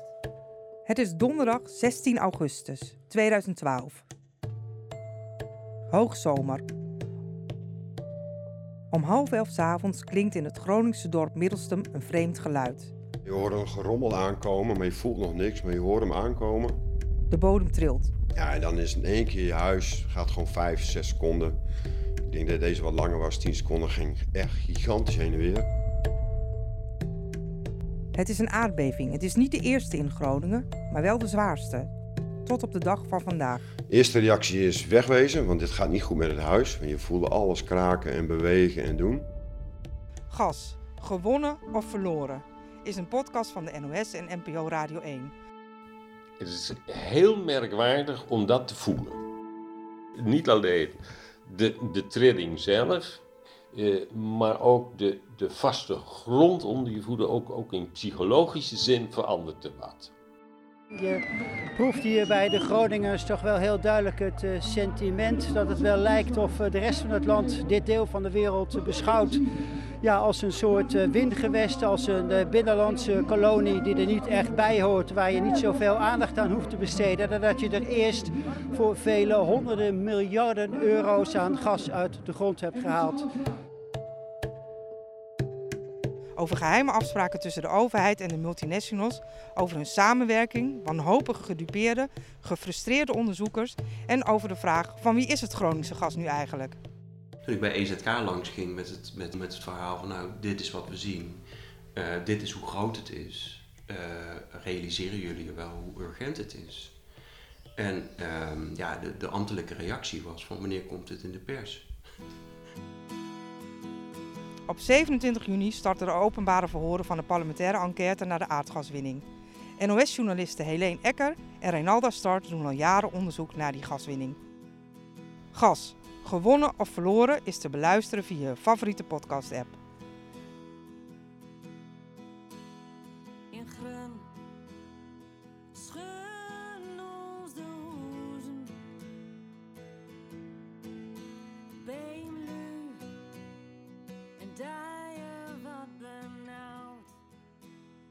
Het is donderdag 16 augustus 2012. Hoogzomer. Om half elf 's avonds klinkt in het Groningse dorp Middelstum een vreemd geluid. Je hoort een gerommel aankomen, maar je voelt nog niks, maar je hoort hem aankomen. De bodem trilt. Ja, en dan is in één keer je huis, gaat gewoon 5, 6 seconden. Ik denk dat deze wat langer was, 10 seconden, ging echt gigantisch heen en weer. Het is een aardbeving. Het is niet de eerste in Groningen, maar wel de zwaarste. Tot op de dag van vandaag. Eerste reactie is wegwezen, want dit gaat niet goed met het huis. Want je voelde alles kraken en bewegen en doen. Gas, gewonnen of verloren, is een podcast van de NOS en NPO Radio 1. Het is heel merkwaardig om dat te voelen. Niet alleen de, de trilling zelf, eh, maar ook de, de vaste grond onder je voeten, ook, ook in psychologische zin verandert er wat. Je proeft hier bij de Groningers toch wel heel duidelijk het eh, sentiment dat het wel lijkt of eh, de rest van het land dit deel van de wereld beschouwt ja, als een soort windgewest, als een binnenlandse kolonie die er niet echt bij hoort, waar je niet zoveel aandacht aan hoeft te besteden. Je er eerst voor vele honderden miljarden euro's aan gas uit de grond hebt gehaald. Over geheime afspraken tussen de overheid en de multinationals, over hun samenwerking, wanhopige gedupeerde, gefrustreerde onderzoekers en over de vraag van wie is het Groningse gas nu eigenlijk? Toen ik bij EZK langs ging met het, met, met het verhaal van nou, dit is wat we zien, eh, dit is hoe groot het is, eh, realiseren jullie wel hoe urgent het is? En ehm, ja, de, de ambtelijke reactie was van wanneer komt het in de pers? Op 27 juni starten de openbare verhoren van de parlementaire enquête naar de aardgaswinning. NOS-journalisten Helene Ecker en Reinalda Start doen al jaren onderzoek naar die gaswinning. Gas, gewonnen of verloren, is te beluisteren via je favoriete podcast-app. In grun